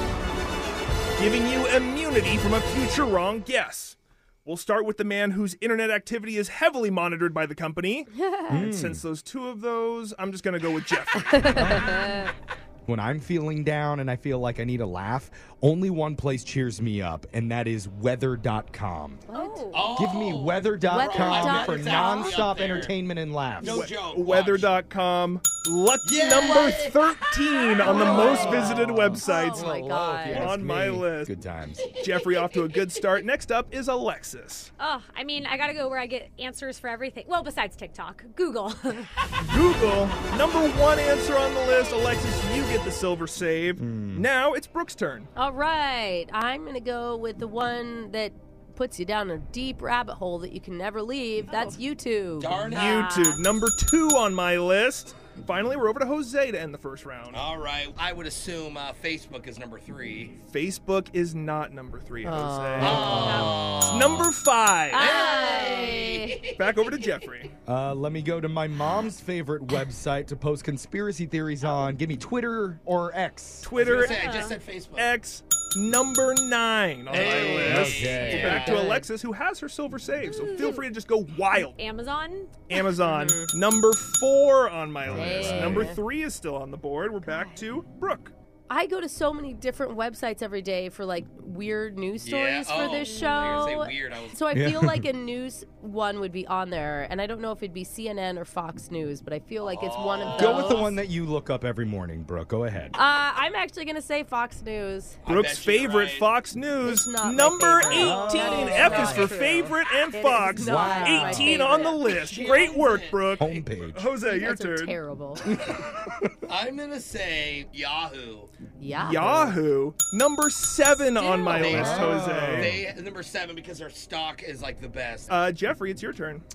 giving you immunity from a future wrong guess. We'll start with the man whose internet activity is heavily monitored by the company. And since those two of those, I'm just going to go with Jeff. When I'm feeling down and I feel like I need a laugh, only one place cheers me up, and that is weather.com. What? Give me weather.com for Weather.com. nonstop entertainment and laughs. We- Weather.com. Lucky number 13 on the most visited websites on my list. Oh, Good times. Jeffrey off to a good start. Next up is Alexis. Oh, I mean, I gotta go where I get answers for everything. Well, besides TikTok, Google. Google, number one answer on the list. Alexis, you get the silver save. Hmm. Now it's Brooke's turn. All right. I'm going to go with the one that puts you down a deep rabbit hole that you can never leave. That's YouTube. Oh, Darn YouTube, number two on my list. Finally, we're over to Jose to end the first round. All right. I would assume uh, Facebook is number three. Facebook is not number three, Jose. Uh, Oh. It's number five. Hey. Back over to Jeffrey. Uh, let me go to my mom's favorite website to post conspiracy theories on. Give me Twitter or X. Twitter. I just said Facebook. X number nine on Hey. my list. Okay. We're Back to Good. Alexis, who has her silver save, so Hmm. feel free to just go wild. Amazon. Amazon, number four on my list. Hey. Number three is still on the board. We're back to Brooke. I go to so many different websites every day for like weird news Yeah, Oh, stories for this show. I was gonna say weird, I was- So I Yeah. feel like a news one would be on there, and I don't know if it'd be CNN or Fox News, but I feel like it's one Oh. of those. Go with the one that you look up every morning, Brooke. Go ahead. Uh, I'm actually gonna say Fox News. Brooke's favorite Fox News, not my number favorite. 18. That is F is not for true. favorite and It is Fox. not my 18 on the favorite. list. Great work, Brooke. Homepage. Jose, You your guys are turn. terrible. I'm going to say Yahoo. Yahoo. Yahoo, number seven on my They- list, Jose. They, number seven because their stock is like the best. Uh, Jeffrey, it's your turn.